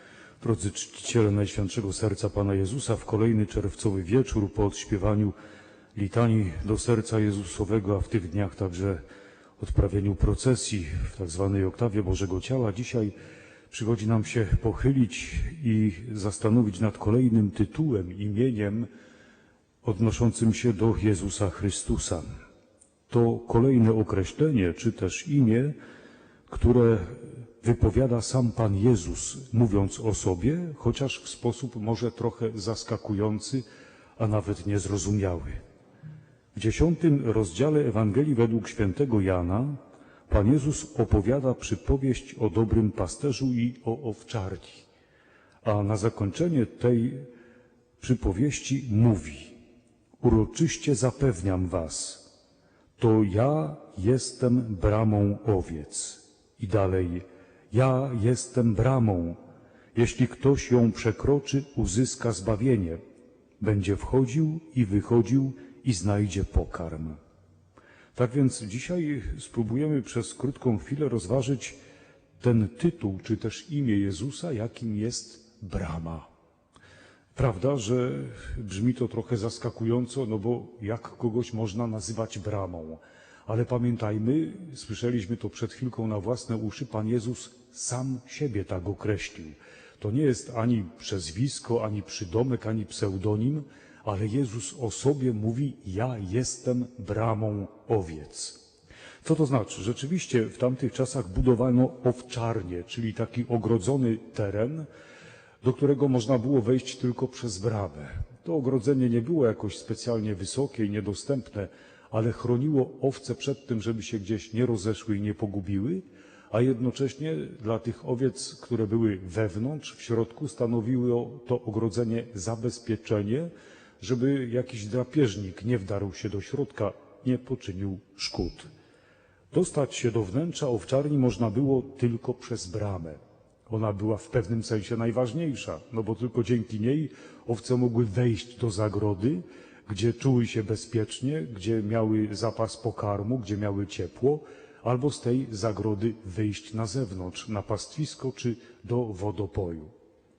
Drodzy czciciele Najświętszego Serca Pana Jezusa, w kolejny czerwcowy wieczór po odśpiewaniu litanii do Serca Jezusowego, a w tych dniach także odprawieniu procesji w tak zwanej oktawie Bożego Ciała, dzisiaj przychodzi nam się pochylić i zastanowić nad kolejnym tytułem, imieniem odnoszącym się do Jezusa Chrystusa. To kolejne określenie, czy też imię, które wypowiada sam Pan Jezus, mówiąc o sobie, chociaż w sposób może trochę zaskakujący, a nawet niezrozumiały. W dziesiątym rozdziale Ewangelii według świętego Jana Pan Jezus opowiada przypowieść o dobrym pasterzu i o owczarni. A na zakończenie tej przypowieści mówi: Uroczyście zapewniam was, to ja jestem bramą owiec. I dalej, ja jestem bramą. Jeśli ktoś ją przekroczy, uzyska zbawienie. Będzie wchodził i wychodził i znajdzie pokarm. Tak więc dzisiaj spróbujemy przez krótką chwilę rozważyć ten tytuł, czy też imię Jezusa, jakim jest brama. Prawda, że brzmi to trochę zaskakująco, no bo jak kogoś można nazywać bramą? Ale pamiętajmy, słyszeliśmy to przed chwilką na własne uszy, Pan Jezus sam siebie tak określił. To nie jest ani przezwisko, ani przydomek, ani pseudonim, ale Jezus o sobie mówi: Ja jestem bramą owiec. Co to znaczy? Rzeczywiście w tamtych czasach budowano owczarnię, czyli taki ogrodzony teren, do którego można było wejść tylko przez bramę. To ogrodzenie nie było jakoś specjalnie wysokie i niedostępne, ale chroniło owce przed tym, żeby się gdzieś nie rozeszły i nie pogubiły, a jednocześnie dla tych owiec, które były wewnątrz, w środku, stanowiło to ogrodzenie zabezpieczenie, żeby jakiś drapieżnik nie wdarł się do środka, nie poczynił szkód. Dostać się do wnętrza owczarni można było tylko przez bramę. Ona była w pewnym sensie najważniejsza, no bo tylko dzięki niej owce mogły wejść do zagrody, gdzie czuły się bezpiecznie, gdzie miały zapas pokarmu, gdzie miały ciepło, albo z tej zagrody wyjść na zewnątrz, na pastwisko czy do wodopoju.